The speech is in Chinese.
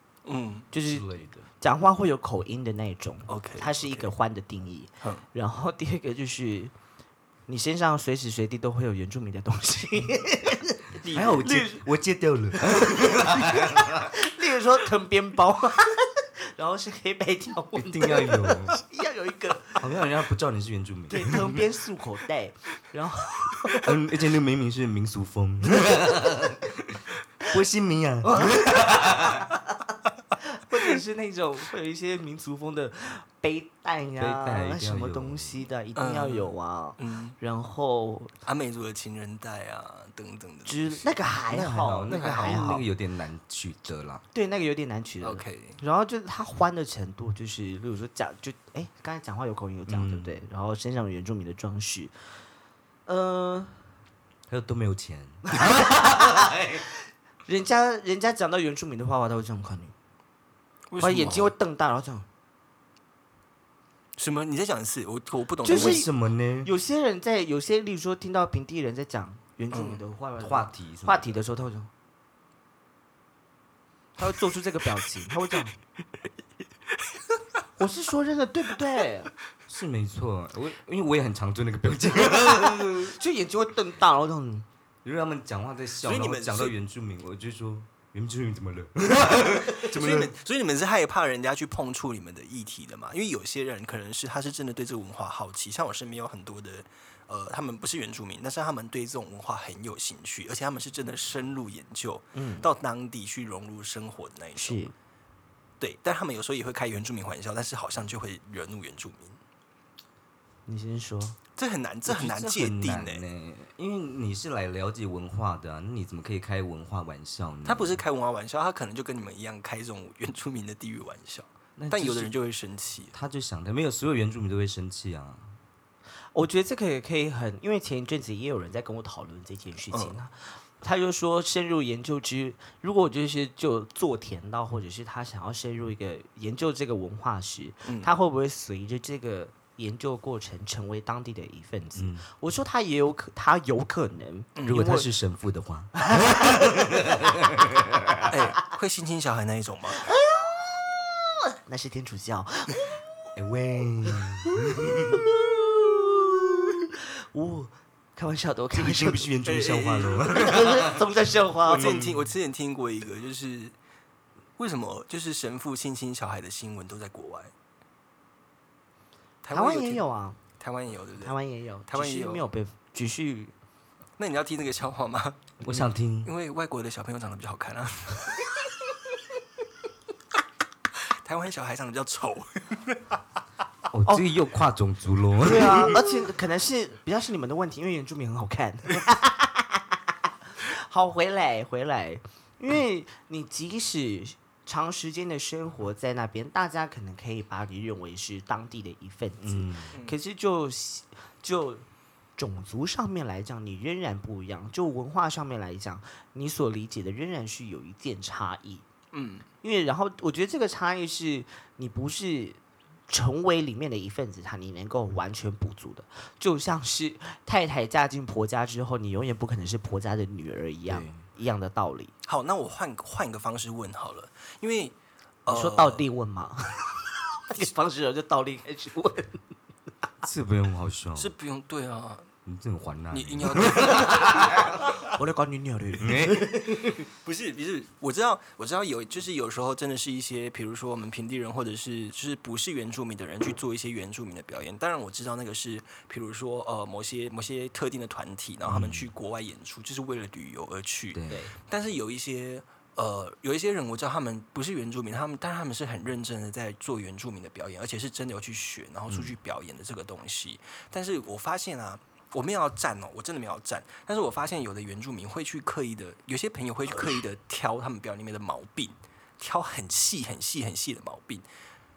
嗯，就是之类的，讲话会有口音的那种 OK，它是一个欢的定义。嗯然后第二个就是。你身上随时随地都会有原住民的东 西，还好我戒我戒掉了，例如说藤编包， 然后是黑白条一纹定要有，要 有一个好像人家不知道你是原住民，对藤编束口袋，然后嗯，而且那个明明是民俗风，波西米亚， 或者是那种会有一些民族风的背带呀、背带一定要有什么东西的，一定要有啊。嗯，然后阿美族的情人带啊，等等的。之那个还好，那个还好，那好个，有点难取得啦。对，那个有点难取得。 OK，然后就是他欢的程度，就是例如说讲，就哎，刚才讲话有口音有讲、嗯对不对？然后身上有原住民的装饰，呃，还有都没有钱，人家人家讲到原住民的话，我都会这样看你，我为什么眼睛会瞪大，然后这样。什么？你再讲一次，我我不懂。就是为什么呢？有些人在有些，例如说听到平地人在讲原住民的话、话题什么话题的时候，他会说，他会做出这个表情， 他会这样。我是说真的，对不 对？是没错，我因为我也很常做那个表情，就眼睛会瞪大，然后这样。如果他们讲话在笑，所以然你后们讲到所以原住民，我就说原住民怎么了？所怎么以你了们？，所以你们是害怕人家去碰触你们的议题的嘛？因为有些人可能是他是真的对这个文化好奇，像我身边有很多的，呃，他们不是原住民，但是他们对这种文化很有兴趣，而且他们是真的深入研究，嗯，到当地去融入生活的那一种。是，对，但他们有时候也会开原住民玩笑，但是好像就会惹怒原住民，你先说。这很 难，这很难界 定欸呢、呢、欸因为你是来了解文化的、啊，那你怎么可以开文化玩笑呢？他不是开文化玩笑，他可能就跟你们一样开这种原住民的地域玩笑，那但就有的是人就会 生气。他就想的没有，所有原住民都会生气啊。我觉得这个也可以很，因为前一阵子也有人在跟我讨论这件事情嗯啊。他就说，深入研究之，如果就是就做田到，或者是他想要深入一个研究这个文化时，嗯他会不会随着这个研究过程成为当地的一份子？嗯我说他也有可，他有可能，如果因为他是神父的话，哎、会性侵小孩那 一种吗？那是天主教。 哎喂， 呜、开玩笑的，我开玩已笑的经不，是原著的笑 话 了。总在笑话我之。前听，我之前听过一个，就是为什么就是神父性侵小孩的新闻都在国外，台台湾有也听有，啊，台湾也有，对不对台？湾也有，台湾只也是有没有被只是那你要听这个笑话吗？ 我想听，因为外国的小朋友长得比较好看 啊，台湾小孩长得比较丑，哦，这个又跨种族喽。哦对啊，而且可能是比较是你们的问题，因为原住民很好看。 好，回来回来，因为你即使长时间的生活在那边，大家可能可以把你认为是当地的一份子，嗯，可是就就种族上面来讲，你仍然不一样；就文化上面来讲，你所理解的仍然是有一点差异。嗯，因为然后我觉得这个差异是你不是成为里面的一份子，他你能够完全补足的，就像是太太嫁进婆家之后，你永远不可能是婆家的女儿一样 对一样的道理。好，那我换换一个方式问好了，因为、呃、你说倒地问吗？你哦 方时柔就倒立开始问，这不用好爽，是不用对啊，你这很还呐你。 硬要我在管你鸟的。哎，不是不是，我知道我知道有，就是有时候真的是一些，比如说我们平地人或者是就是不是原住民的人去做一些原住民的表演。当然我知道那个是，比如说呃某些某些特定的团体，然后他们去国外演出，就是为了旅游而去。对对，但是有一些呃，有一些人我知道他们不是原住民，他们但他们是很认真的在做原住民的表演，而且是真的有去学，然后出去表演的这个东西。但是我发现啊。我没有要站哦，我真的没有要站。但是我发现有的原住民会去刻意的，有些朋友会去刻意的挑他们表演里面的毛病，挑很细、很细、很细的毛病。